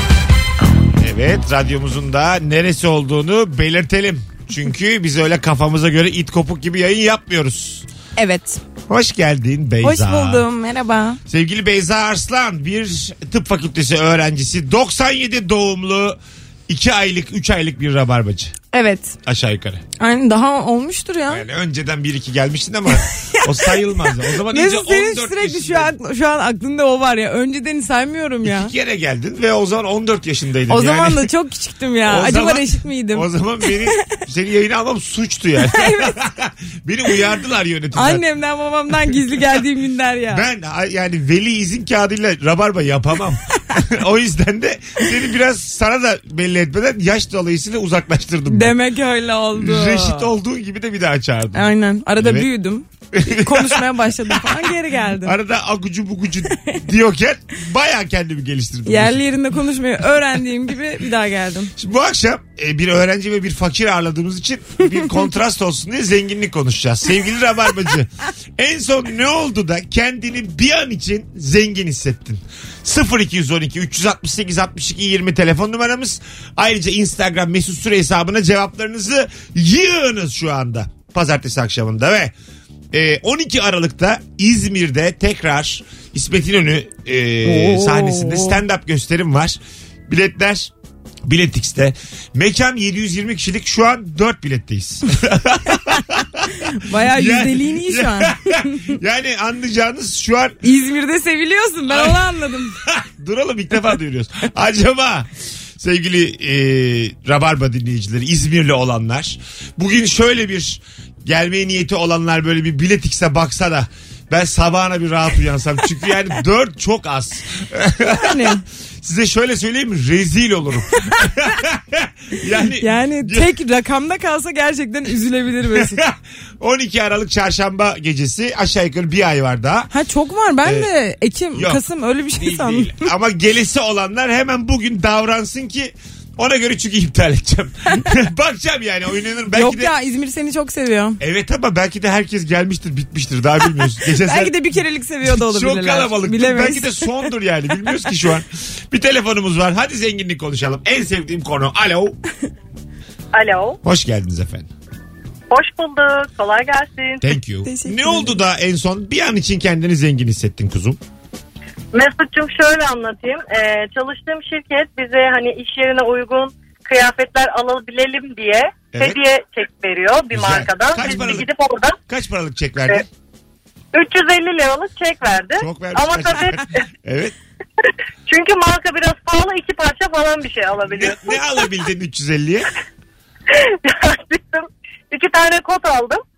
Evet radyomuzun da neresi olduğunu belirtelim. Çünkü biz öyle kafamıza göre it kopuk gibi yayın yapmıyoruz. Evet. Hoş geldin Beyza. Hoş buldum. Merhaba. Sevgili Beyza Arslan bir tıp fakültesi öğrencisi 97 doğumlu 2 aylık 3 aylık bir rabarbacı Evet. aşağı yukarı. Yani daha olmuştur ya. Yani önceden 1-2 gelmiştin ama o sayılmaz. O zaman iyice Mesut 14 senin sürekli şu yaşındaydın. an, şu an aklında o var ya. Önceden saymıyorum ya. İki kere geldin ve o zaman 14 yaşındaydın. O yani. zaman da çok küçüktüm ya. O Acaba zaman- reşit miydim? O zaman beni seni yayına almam suçtu yani. beni uyardılar yönetimler. Annemden babamdan gizli geldiğim günler ya. Ben a- yani veli izin kağıdıyla rabarba yapamam. o yüzden de seni biraz sana da belli etmeden yaş dolayısıyla uzaklaştırdım. ben. Demek öyle oldu. Reşit olduğun gibi de bir daha çağırdım. Aynen. Arada Evet. büyüdüm. Konuşmaya başladım falan geri geldim. Arada akucu bukucu diyorken baya kendimi geliştirdim. Yerli yerinde konuşmayı öğrendiğim gibi bir daha geldim. Şimdi bu akşam e, bir öğrenci ve bir fakir ağırladığımız için bir kontrast olsun diye zenginlik konuşacağız. Sevgili Rabarbacı en son ne oldu da kendini bir an için zengin hissettin? 0212 368 62 20 telefon numaramız. Ayrıca Instagram mesut süre hesabına cevaplarınızı yığınız şu anda. Pazartesi akşamında ve e, 12 Aralık'ta İzmir'de tekrar İsmet İnönü e, Oo. sahnesinde stand-up gösterim var. Biletler Biletix'te. Mekan 720 kişilik şu an 4 biletteyiz. Bayağı yüzdeliğin iyi şu an. yani anlayacağınız şu an İzmir'de seviliyorsun ben onu anladım. duralım ilk defa duyuruyoruz. Acaba sevgili e, Rabarba dinleyicileri İzmirli olanlar bugün şöyle bir gelmeye niyeti olanlar böyle bir biletikse baksa da ben sabahına bir rahat uyansam. Çünkü yani 4 çok az. Yani, Size şöyle söyleyeyim mi? rezil olurum. yani, yani tek rakamda kalsa gerçekten üzülebilir Mesut. 12 Aralık çarşamba gecesi aşağı yukarı bir ay var daha. Ha çok var ben de Ekim, yok. Kasım öyle bir şey Değil, sandım. değil. Ama gelesi olanlar hemen bugün davransın ki ona göre çünkü iptal edeceğim. Bakacağım yani oynanır. Belki Yok de... ya İzmir seni çok seviyor. Evet ama belki de herkes gelmiştir bitmiştir daha bilmiyoruz. Gece sen- Belki de bir kerelik seviyor da olabilirler. Çok kalabalık. Bilemeyiz. Belki de sondur yani bilmiyoruz ki şu an. Bir telefonumuz var hadi zenginlik konuşalım. En sevdiğim konu alo. Alo. Hoş geldiniz efendim. Hoş bulduk. Kolay gelsin. Thank you. Teşekkür ne oldu da en son bir an için kendini zengin hissettin kuzum? Mesut'cum şöyle anlatayım. Ee, çalıştığım şirket bize hani iş yerine uygun kıyafetler alabilelim diye Evet. hediye çek veriyor bir Güzel. markadan. Kaç Biz de paralık? gidip orada Kaç paralık çek verdin? Evet. 350 liralık çek verdi. Çok vermiş. Ama kaç- tabii evet. çünkü marka biraz pahalı iki parça falan bir şey Ne, alabiliyorsun. ne alabildin 350'ye? Bizim İki tane kot aldım.